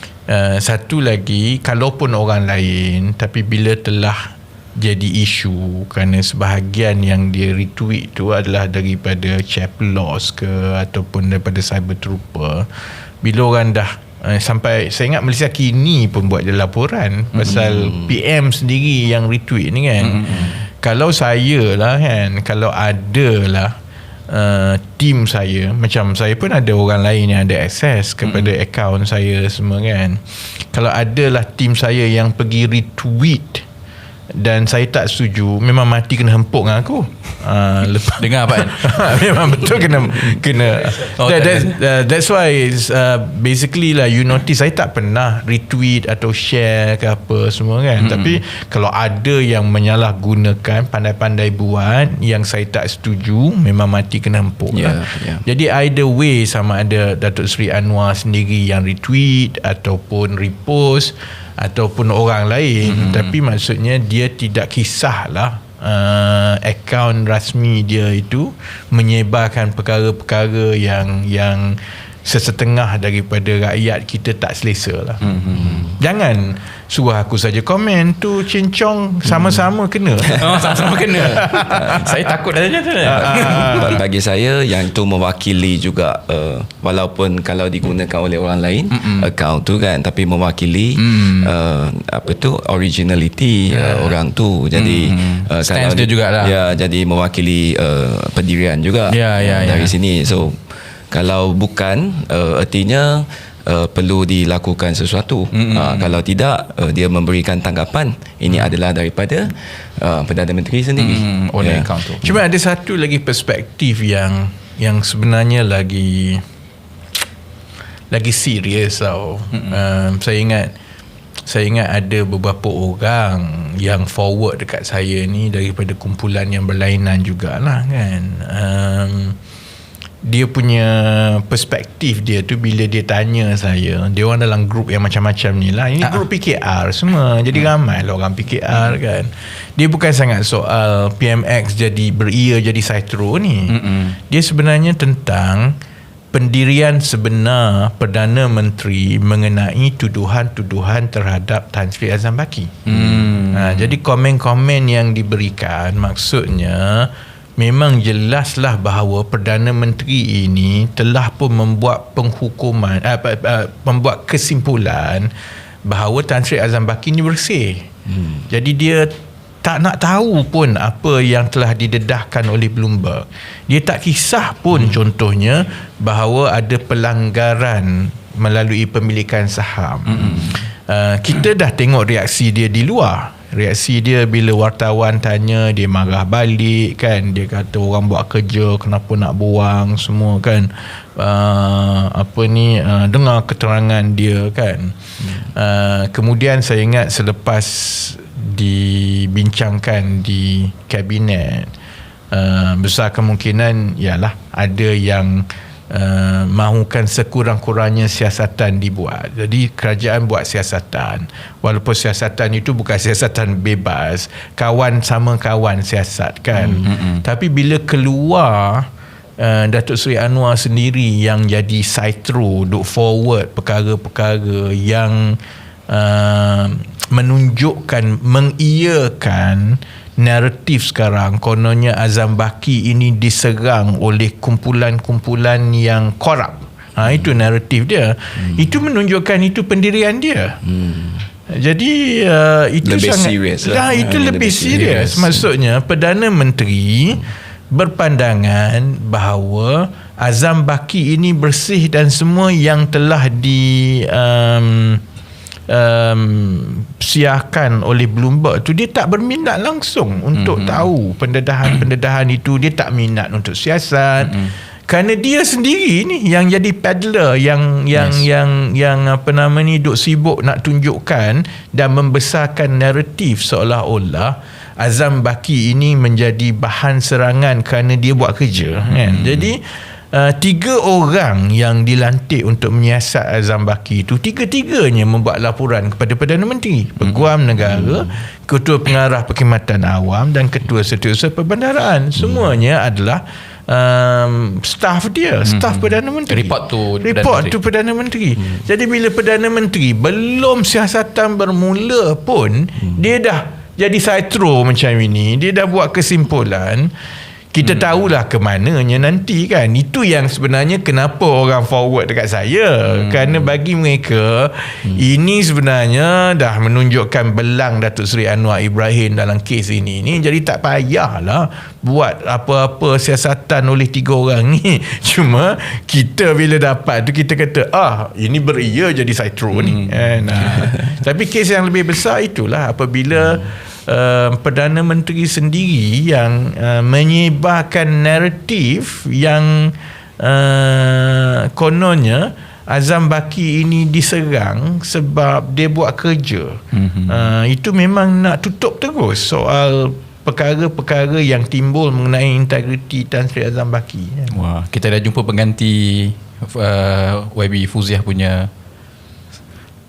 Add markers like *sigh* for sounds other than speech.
Uh, satu lagi kalaupun orang lain tapi bila telah jadi isu kerana sebahagian yang dia retweet tu adalah daripada Chaplos ke ataupun daripada Cyber Trooper bila orang dah uh, sampai saya ingat Malaysia kini pun buat dia laporan mm-hmm. pasal PM sendiri yang retweet ni kan mm-hmm. kalau saya lah kan kalau ada lah uh, team saya macam saya pun ada orang lain yang ada akses kepada mm-hmm. akaun saya semua kan kalau adalah team saya yang pergi retweet dan saya tak setuju memang mati kena hempuk dengan aku uh, *laughs* lepas Dengar apa kan? *laughs* memang betul kena kena Oh, that, that's, uh, that's why uh, basically lah you notice saya tak pernah retweet atau share ke apa semua kan mm-hmm. tapi kalau ada yang menyalahgunakan pandai-pandai buat yang saya tak setuju memang mati kena hempuk Yeah, lah yeah. jadi either way sama ada Datuk Seri Anwar sendiri yang retweet ataupun repost ataupun orang lain mm-hmm. tapi maksudnya dia tidak kisahlah uh, akaun rasmi dia itu menyebarkan perkara-perkara yang yang sesetengah daripada rakyat kita tak selesa lah. Mm-hmm. Jangan suruh aku saja komen tu cincong sama-sama kena. *laughs* Oh, sama-sama kena. *laughs* saya takut dah tanya tu. Ba- bagi saya yang itu mewakili juga uh, walaupun kalau digunakan oleh orang lain Mm-mm. account tu kan tapi mewakili Mm. uh, apa tu originality yeah. uh, orang tu jadi Mm. uh, Stance dia di- jugalah. ya jadi mewakili uh, pendirian juga Ya, ya, uh, dari ya. sini so kalau bukan uh, artinya Uh, perlu dilakukan sesuatu mm-hmm. uh, kalau tidak uh, dia memberikan tanggapan ini mm. adalah daripada uh, Perdana Menteri sendiri Hmm, oleh Ya. akaun tu. Cuma ada satu lagi perspektif yang yang sebenarnya lagi lagi serius tau. Um, saya ingat saya ingat ada beberapa orang yang forward dekat saya ni daripada kumpulan yang berlainan jugalah kan. Um, dia punya perspektif dia tu bila dia tanya saya dia orang dalam grup yang macam-macam ni lah. Ini grup PKR semua. Jadi ramai lah orang PKR kan. Dia bukan sangat soal PMX jadi beria jadi Saitro ni. Dia sebenarnya tentang pendirian sebenar Perdana Menteri mengenai tuduhan-tuduhan terhadap Tan Sri Azam Baki. Hmm. Ha, jadi komen-komen yang diberikan maksudnya memang jelaslah bahawa Perdana Menteri ini telah pun membuat penghukuman uh, uh, membuat kesimpulan bahawa Tan Sri Azam Baki ini bersih. Hmm. Jadi dia tak nak tahu pun apa yang telah didedahkan oleh Bloomberg. Dia tak kisah pun hmm. contohnya bahawa ada pelanggaran melalui pemilikan saham. Hmm. Uh, kita dah tengok reaksi dia di luar reaksi dia bila wartawan tanya dia marah balik kan. Dia kata orang buat kerja kenapa nak buang semua kan. Uh, apa ni uh, dengar keterangan dia kan. Uh, kemudian saya ingat selepas dibincangkan di kabinet uh, besar kemungkinan ialah ada yang Uh, mahukan sekurang-kurangnya siasatan dibuat. Jadi kerajaan buat siasatan. Walaupun siasatan itu bukan *laughs* siasatan bebas, kawan sama kawan siasat kan. Mm-hmm. Tapi bila keluar uh, Datuk Seri Anwar sendiri yang jadi saitro duk forward perkara-perkara yang uh, menunjukkan mengiyakan naratif sekarang kononnya Azam Baki ini diserang oleh kumpulan-kumpulan yang korup. Ha, itu naratif dia. Hmm. Itu menunjukkan itu pendirian dia. Hmm. Jadi uh, itu Lebih sangat serius lah. Dah, Ha, itu lebih lebih serius. serius. Maksudnya Perdana Menteri berpandangan bahawa Azam Baki ini bersih dan semua yang telah di um, um, siarkan oleh Bloomberg tu dia tak berminat langsung untuk mm-hmm. tahu pendedahan-pendedahan itu dia tak minat untuk siasat mm-hmm. kerana dia sendiri ni yang jadi peddler yang yang yes. yang yang apa nama ni duk sibuk nak tunjukkan dan membesarkan naratif seolah-olah Azam Baki ini menjadi bahan serangan kerana dia buat kerja kan jadi Uh, tiga orang yang dilantik untuk menyiasat Azam Baki itu tiga-tiganya membuat laporan kepada Perdana Menteri Peguam Negara Ketua Pengarah Perkhidmatan Awam dan Ketua Setiausaha Perbandaraan. Semuanya adalah um, staff dia staff Perdana Menteri. Report tu Perdana report Menteri. tu Perdana Menteri. Jadi bila Perdana Menteri belum siasatan bermula pun dia dah jadi saitro macam ini dia dah buat kesimpulan kita hmm. tahulah ke mananya nanti kan itu yang sebenarnya kenapa orang forward dekat saya hmm. kerana bagi mereka hmm. ini sebenarnya dah menunjukkan belang Datuk Seri Anwar Ibrahim dalam kes ini ni jadi tak payahlah buat apa-apa siasatan oleh tiga orang ni *laughs* cuma kita bila dapat tu kita kata ah ini beria jadi saitro hmm. ni kan ah. tapi kes yang lebih besar itulah apabila hmm uh, Perdana Menteri sendiri yang uh, menyebarkan naratif yang uh, kononnya Azam Baki ini diserang sebab dia buat kerja. Mm-hmm. Uh, itu memang nak tutup terus soal perkara-perkara yang timbul mengenai integriti Tan Sri Azam Baki. Wah, kita dah jumpa pengganti uh, YB Fuziah punya